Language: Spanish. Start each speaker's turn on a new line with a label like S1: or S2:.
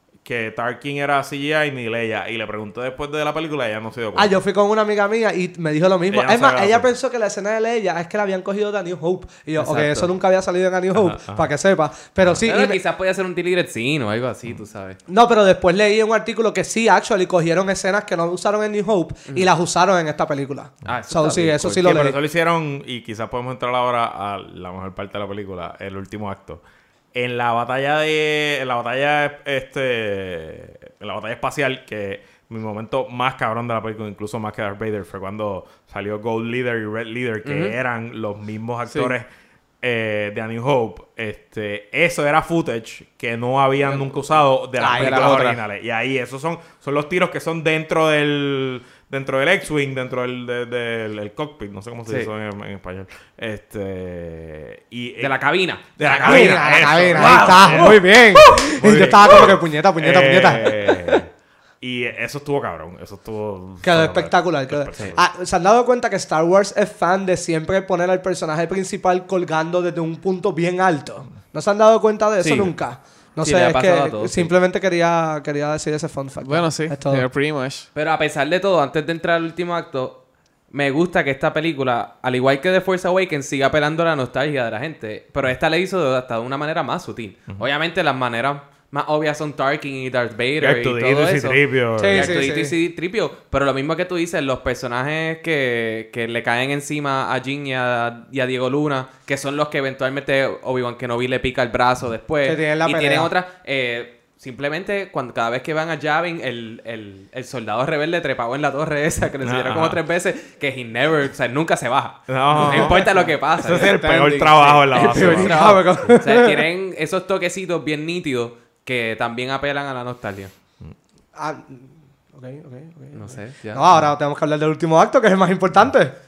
S1: que Tarkin era CGI ni Leia. Y le pregunté después de la película y ella no se dio
S2: Ah,
S3: Pues
S1: cuenta.
S2: yo fui con una amiga mía y me dijo lo mismo.
S1: Ella no
S2: es más,
S1: sabe
S2: ella
S1: algo.
S2: pensó que la escena de Leia es que la habían cogido de A New Hope. Y yo, ok,
S3: Exacto.
S2: eso nunca había salido en A New Hope,
S1: ajá.
S2: para que sepa. Pero sí,
S3: Pero
S2: y me-
S3: quizás podía ser un deleted scene o algo así, tú sabes.
S2: no, pero después leí un artículo que sí, actually, cogieron escenas que no usaron en New Hope y las usaron en esta película.
S3: Ah, eso
S2: So,
S3: está
S2: sí,
S3: bien
S2: eso
S3: cool.
S2: sí
S1: Sí,
S2: lo
S1: pero
S2: leí.
S1: eso lo hicieron y quizás podemos entrar ahora a la mejor parte de la película, el último acto. En la batalla de en la batalla este en la batalla espacial que mi momento más cabrón de la película, incluso más que Darth Vader, fue cuando salió Gold Leader y Red Leader, que eran los mismos actores eh, de A New Hope. Este, eso era footage que no habían nunca usado de las
S4: Ah, de la
S1: películas
S4: otra.
S1: originales. Y ahí esos son, son los tiros que son dentro del dentro del X-Wing, dentro del, de- del- del cockpit, no sé cómo se
S3: Sí.
S1: dice eso en, en español. Este y
S3: De la cabina.
S1: de la
S2: Mira,
S1: cabina,
S2: la
S1: eso.
S2: cabina,
S1: Wow.
S2: ahí está,
S1: Yeah.
S2: muy
S1: Muy
S2: bien. y yo
S1: bien. Eh,
S2: estaba como que puñeta, puñeta, puñeta.
S1: puñeta. Y eso estuvo cabrón, eso estuvo
S2: Quedó espectacular. quedó-
S1: espectacular.
S2: Ah, ¿Se han dado cuenta que Star Wars es fan de siempre poner al personaje principal colgando desde un punto bien alto? ¿No se han dado cuenta de eso
S4: Sí.
S2: nunca? No
S3: Sí, le
S2: sé,
S3: ha
S2: es
S3: pasado a
S2: que
S3: todos, sí.
S2: simplemente quería, quería decir ese fun fact.
S4: Bueno, sí.
S2: Es todo.
S4: yeah, pretty much.
S3: Pero a pesar de todo, antes de entrar al último acto, me gusta que esta película, al igual que The Force Awakens, siga apelando a la nostalgia de la gente. Pero esta le hizo de- hasta de una manera más sutil. Obviamente las maneras más obvias son Tarkin y Darth Vader y todo eso.
S2: Sí,
S3: Y
S2: sí,
S3: Arturito
S2: sí.
S3: y C-3PO. Pero lo mismo que tú dices, los personajes que, que le caen encima a Jin y a, y a Diego Luna, que son los que eventualmente Obi-Wan Kenobi le pica el brazo después.
S2: Que tienen la
S3: y
S2: pelea.
S3: tienen otras. eh, simplemente cuando cada vez que van a Yavin, el, el, el soldado rebelde trepado en la torre esa, que lo enseñaron
S1: Ajá.
S3: como tres veces, que he never, o sea, nunca se baja.
S1: No.
S3: No, importa lo que pasa.
S1: Ese es el
S4: Standing,
S1: peor trabajo en la
S3: El
S1: base.
S3: peor
S1: ¿no?
S3: trabajo.
S2: Ah, me co-
S3: O sea, tienen esos toquecitos bien nítidos que también apelan a la nostalgia.
S2: Ah, ok, ok, ok.
S3: No sé, ya.
S2: No, ahora tenemos que hablar del último acto, que es el más importante.